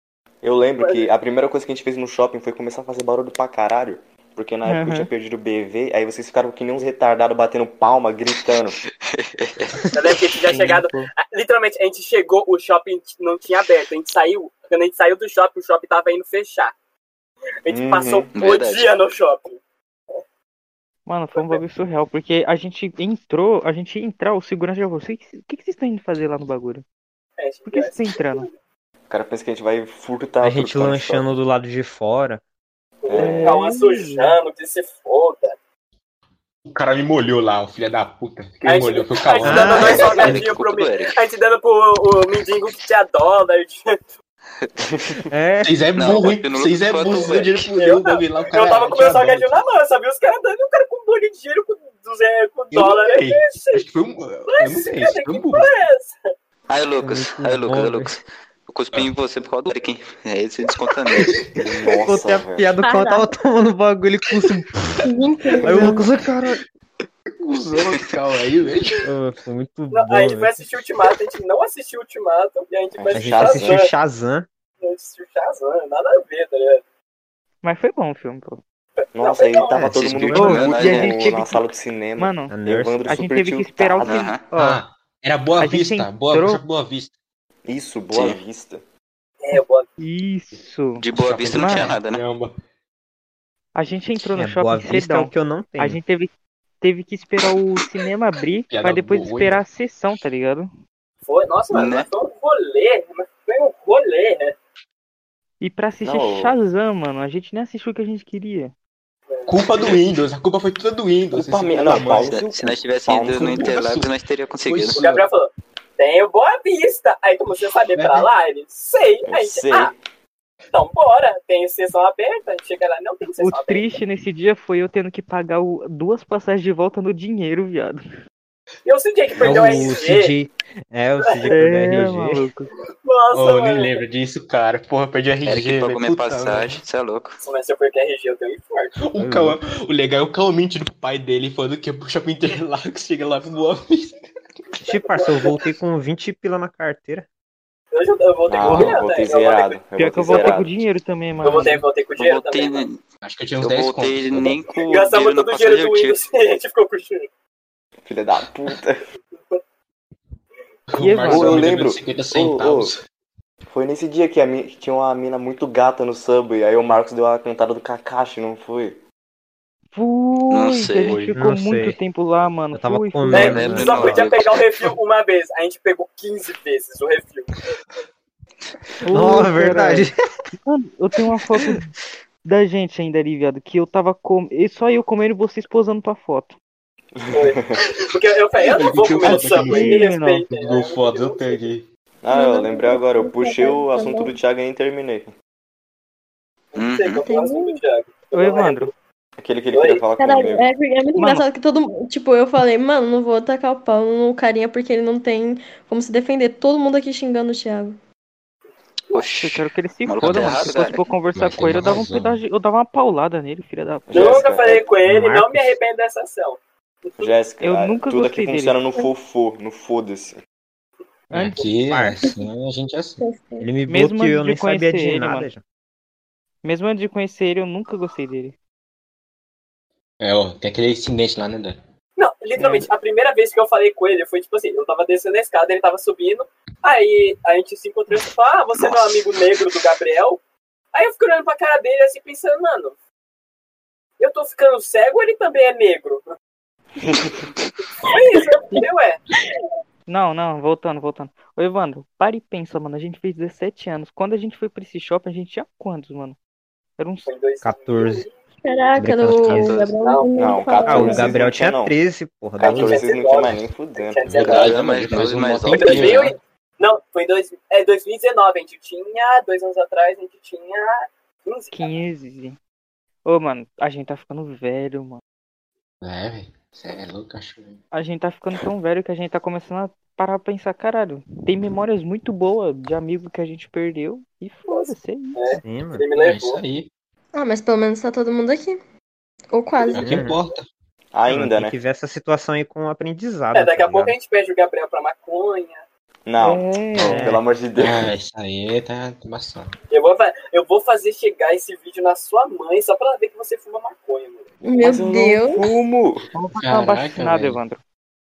Eu lembro Pois que a primeira coisa que a gente fez no shopping foi começar a fazer barulho pra caralho. Porque na época eu Uhum. tinha perdido o BV, aí vocês ficaram que nem uns retardados batendo palma, gritando. Eu lembro que a gente tinha chegado. Pô. ah, Literalmente, a gente chegou, o shopping não tinha aberto. A gente saiu. Quando a gente saiu do shopping, o shopping tava indo fechar. A gente Uhum, passou o verdade. dia no shopping. Mano, foi um bagulho surreal, porque a gente entrou, a gente ia entrar, o segurança já falou, "Cê- o que, que vocês estão indo fazer lá no bagulho? É, gente, Por que vocês estão entrando? O cara pensa que a gente vai furtar a gente furtar no lanchando do lado de fora. É. Calma sujando, que se foda. O cara me molhou lá, o filho da puta. A Quem gente- molhou foi o A gente Cauã. dando dois salgadinhos culpa pro do mendigo. Eric. A gente dando pro o mendigo que tinha dólar. É, Vocês é Não, burro, hein? continua Vocês é enquanto burro, vai. seu dinheiro fudeu o bagulho lá. O cara eu tava com o É, tinha meu salgadinho dólar. na mão, eu sabia? Os caras dando e o cara com um bolinho de dinheiro com, 200, com Eu dólar. não né? sei. Acho que foi um. Eu não Mas, sei, cara, isso foi um que burro. porra é essa? Aí, Lucas. Muito Aí, Lucas. bom, Aí, Lucas. Eu cuspi em você por causa do Eric, hein? É Aí você descontamina. shopping. contei Nossa, a velho. piada quando eu tava tomando o bagulho com o Aí o Lucas, "Ai, cara. Cusão esse Cauã aí, velho. Ah, Foi muito Não, bom. a gente velho. vai assistir Ultimato, a gente não assistiu Ultimato e a gente vai A A gente gente tá assistir Shazam. Shazam. né? assistiu Shazam. A gente assistiu Shazam, nada a ver, tá ligado? Mas foi bom o filme, pô. Nossa, aí Não, tava é, todo vocês mundo viram, um né, gritando no- e a gente teve na que- sala do cinema. Mano, A nurse. Evandro a gente super teve que esperar o tiltado. filme. Aham. Ó, Ah, era Boa A gente Vista. Boa, entrou- puxa Boa Vista. Isso, Boa Sim. Vista. É, boa. isso. De boa Shopping vista não do tinha Mano. nada, né? Caramba. A gente entrou no É, Boa shopping Vista é o cedão. que eu não A tenho. gente teve, teve que esperar o cinema abrir Piada pra depois boa, esperar hein? a sessão, tá ligado? Foi, nossa, mano, Né? mas foi um rolê, mas foi um rolê, né? E pra assistir Não, o- Shazam, mano, a gente nem assistiu o que a gente queria. Culpa do Windows, a culpa foi toda do Windows. Culpa esse minha- filho da não, mãe. Paulo. Se, se nós tivéssemos Palma ido no no cu. Interlagos, nós teríamos conseguido. Pois O Gabriel falou, tenho boa vista. Aí como você sabe pra lá, ele, sei. Eu Aí, a gente, sei. ah, então bora, tem sessão aberta. A gente chega lá, não tem O sessão aberta. triste nesse dia foi eu tendo que pagar o- duas passagens de volta no dinheiro, viado. E o CJ que É perdeu a o RG. CJ. É o CJ que perdeu a RG. maluco. Nossa, Oh, eu nem mano. lembro disso, cara. Porra, perdi a RG, Eric velho. pagou minha é. Puta passagem. Você é louco. Mas se eu perder a RG, eu tenho um infarto. merda. O, Cauã, o legal é o Cauã mentindo pro pai dele, falando que puxa pro Interlagos, chega lá pro Boa Vista. Tipo, parceiro, eu voltei com 20 pila na carteira. Hoje eu, eu voltei Não, com Ah, eu grana, né? Eu voltei voltei zerado. com- Eu Pior que voltei eu voltei com zerado. dinheiro também, mano. Eu voltei, voltei com Eu dinheiro voltei, também, mano. Acho que eu tinha uns eu 10 voltei contos. nem com o Gastamos dedo na todo o dinheiro passagem do eu tive. Windows e a gente ficou com o dinheiro. Filha da puta. O Ô, eu Marcelo me lembro. devendo 50 centavos. Foi nesse dia que a mi- que tinha uma mina muito gata no subway. Aí o Marcos deu a cantada do Kakashi, não foi? Fui, Não que a sei. gente ficou Não muito sei. tempo lá, mano. Eu tava fui, fui. comendo. Não lembro É, só não, podia Lucas. pegar o refil uma vez. A gente pegou 15 vezes o refil. Ô, Não, é caralho. verdade. Mano, eu tenho uma foto da gente ainda ali, viado, que eu tava com... e Só eu comendo e vocês posando pra foto. Porque eu falei, eu não vou comer no Subway, me respeita. Google Fotos eu peguei. Ah, eu lembrei agora. Eu puxei o assunto do Thiago e nem terminei. Não sei, Uhum. qual foi o assunto do Thiago. Ô, Evandro, Aquele que ele queria falar Caralho, comigo. é, porque é muito Mano. engraçado que todo mundo. Tipo, eu falei, mano, não vou atacar o pau no carinha porque ele não tem como se defender. Todo mundo aqui xingando o Thiago. eu Oxi. quero que ele se Maluco foda, tá mano. Se errado, fosse cara. pra eu conversar Mas tem com ele, eu dava um razão. pedaço, de- eu dava uma paulada nele, filha da Nunca Jéssica, falei com ele, não me Marcos. arrependo dessa ação. é- Jéssica, Eu ah, nunca tudo gostei aqui dele. funciona no fofô, no foda-se. Antes- Aqui, Parça. assim, a gente é assim. Ele me Mesmo bloqueou, eu antes de nem sabia de conhecer ele, nada mano. já. Mesmo antes de conhecer ele, eu nunca gostei dele. É, ó, tem aquele incidente lá, né, Dan? Não, literalmente, a primeira vez que eu falei com ele foi tipo assim, eu tava descendo a escada, ele tava subindo, aí a gente se encontrou e ele falou, ah, você é meu Nossa. amigo negro do Gabriel? Aí eu fico olhando pra cara dele assim, pensando, mano, eu tô ficando cego, ele também é negro. Foi isso, É, eu falei, ué. Não, não, voltando, voltando. Ô, Evandro, para e pensa, mano. A gente fez 17 anos. Quando a gente foi pra esse shopping, a gente tinha quantos, mano? Era uns. Foi dois. 14. Caraca, Gabriel o tinha Gabriel é um Não, não, fala. Ah, o Vocês Gabriel não tinha, tinha não. 13, porra. dá Cara, um- vocês não tinham mais nem fudendo. Tinha Verdade, né, mais mano? Depois dois, um mais bom alto. tempinho, né? 2000 Não, foi em dois, é, 2019. A gente tinha, dois anos atrás, a gente tinha 15. 15. Ô, mano, a gente tá ficando velho, mano. É, velho. Você é louco, acho. velho. A gente tá ficando tão velho que a gente tá começando a parar pra pensar, caralho, tem memórias muito boas de amigo que a gente perdeu. E foda-se, é isso. Sim, mano. Ele me É isso levou. aí. Ah, mas pelo menos tá todo mundo aqui. Ou quase. É o que Hum. importa. Ainda, Tem né? que ver essa situação aí com aprendizado. É, daqui tá a pouco a ligado? gente perde o Gabriel pra maconha. Não. É. Não, Pelo amor de Deus. Ah, isso aí tá bastante. Eu vou, fa- eu vou fazer chegar esse vídeo na sua mãe só pra ela ver que você fuma maconha, mano. Meu Mas eu não Deus. fumo. Vamos fazer uma Caraca, vacinada, velho. Evandro.